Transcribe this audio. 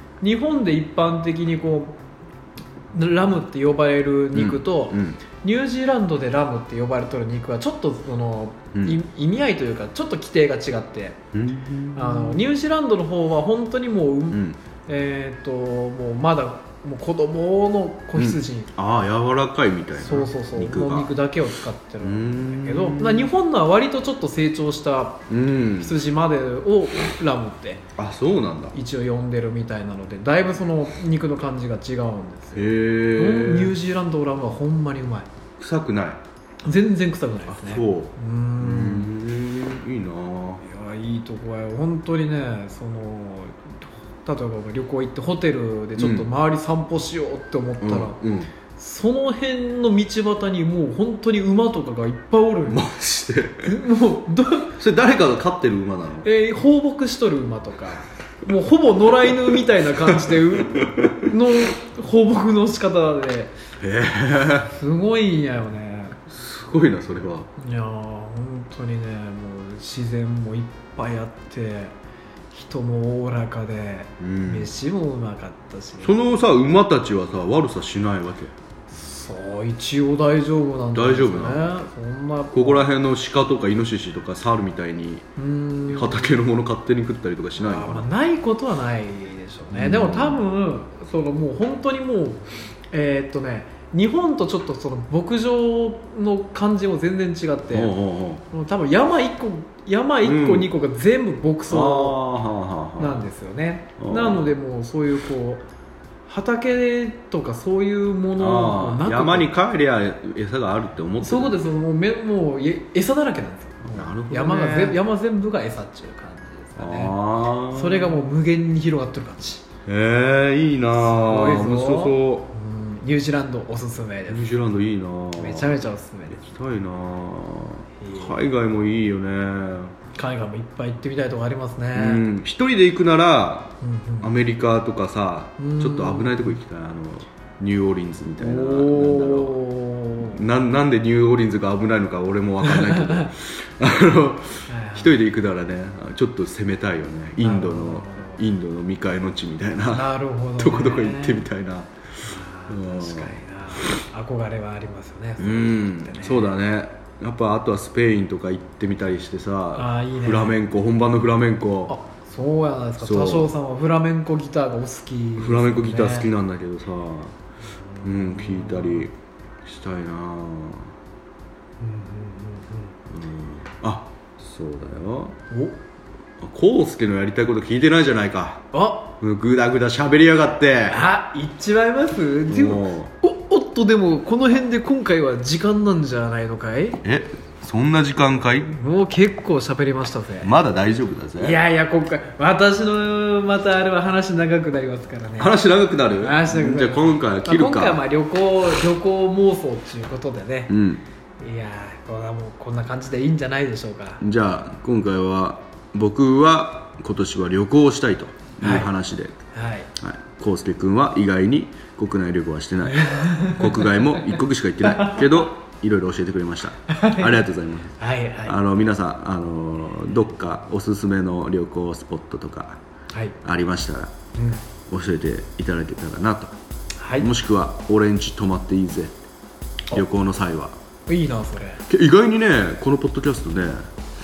日本で一般的にこうラムって呼ばれる肉と、うんニュージーランドでラムって呼ばれてる肉はちょっとその、うんい意味合いというかちょっと規定が違って、うんあのニュージーランドの方は本当にもう、うんえっ、ともうまだもう子供の子羊、ああ柔らかいみたいなそうそうそう肉のが肉だけを使ってうるーんだんけど、まあ、日本のは割とちょっと成長したうん羊までをラムってあそうなんだへ一応呼んでるみたいなのでだいぶその肉の感じが違うんですよニューえジーランドのラムはほんまにうまい臭くない全然臭くないあですねそううーうんんいいなあいやいいとこや本当にねその例えば旅行行ってホテルでちょっと周り散歩しようって思ったうら、んうんその辺の道端にもう本当に馬とかがいっぱ いおるよマジでもうど、それ誰かが飼ってる馬なのえー放牧しとる馬とかもうほぼ野良犬みたいな感じでうの放牧の仕方でへえすごいんやよねすごいなそれはいやー本当にねもう自然もいっぱいあって人もおおらかで、うん飯もうまかったしそのさ馬たちはさ悪さしないわけそう一応大丈夫なんです大丈夫なそんなここら辺の鹿とかイノシシとか猿みたいにうーん畑のもの勝手に食ったりとかしないあのまかあなないことはないでしょうね、うんでも多分そのもう本当にもうえーっとね日本とちょっとその牧場の感じも全然違って、おうおうおうもう多分山1個山1個、うん2個が全部牧あー草はあはあなんですよねあーなのでもうそういうこう畑とかそういうものあもなあく山に帰りゃ餌があるって思ってるそういうことですもうめもうえ餌だらけなんですよなるほどね山が全山全部が餌っていう感じですかねああそれがもう無限に広がってる感じええいいなあすごいぞ面白そううんニュージーランドおすすめでニューすジーランドいいなめちゃちめちゃおすすめで行すきたいなあい海外もいいよね海外もいっぱい行ってみたいとこありますね、ううんん一人で行くならアうんメリカとかさうんちょっと危ないとこ行きたいあのニューオーリンズみたいななんだろおうななんでニューオーリンズが危ないのか俺も分かんない けどあの一人人で行くならねちょっと攻めたいよねインドなるのほどインドの未開の地みたいななるほど、ね、どこどこ行ってみいたいなうん確かにな憧れはありますよねうんそうだだねやっぱあとはスペインとか行ってみたりしてさあーいいねフラメンコ本場のフラメンあコそうやないですかそう多少さんはフラメンコギターがお好き、フラメンコギター好きななんだけどさうん聞いたりしたいなうんあそうだよおコウスケのやりたいこと聞いてないじゃないかあぐだぐだ喋りやがってあ行っちまいますでももうおおっとでもこの辺で今回は時間なんじゃないのかいえそんな時間かいもう結構喋りましたぜまだ大丈夫だぜいやいや今回私のまたあれは話長くなりますからね話長くなる話長く なじゃるあ今回は切るか、まあ今回はまあ旅行旅行妄想っていうことでねうんいやーこれはもうこんな感じでいいんじゃないでしょうかじゃあ今回は僕は今年は旅行をしたいというはい話で、はいはい康介君は意外に国内旅行はして ない国外も一国しか行ってないけどいろいろ教えてくれましたありがとうございますはいはいあの皆さんあのどっかおすすめの旅行スポットとかはい、ありましたらうん教えていただけたらなと、はいもしくは「俺んち泊まっていいぜ」旅行の際はいいなそれけ意外にねこのポッドキャストね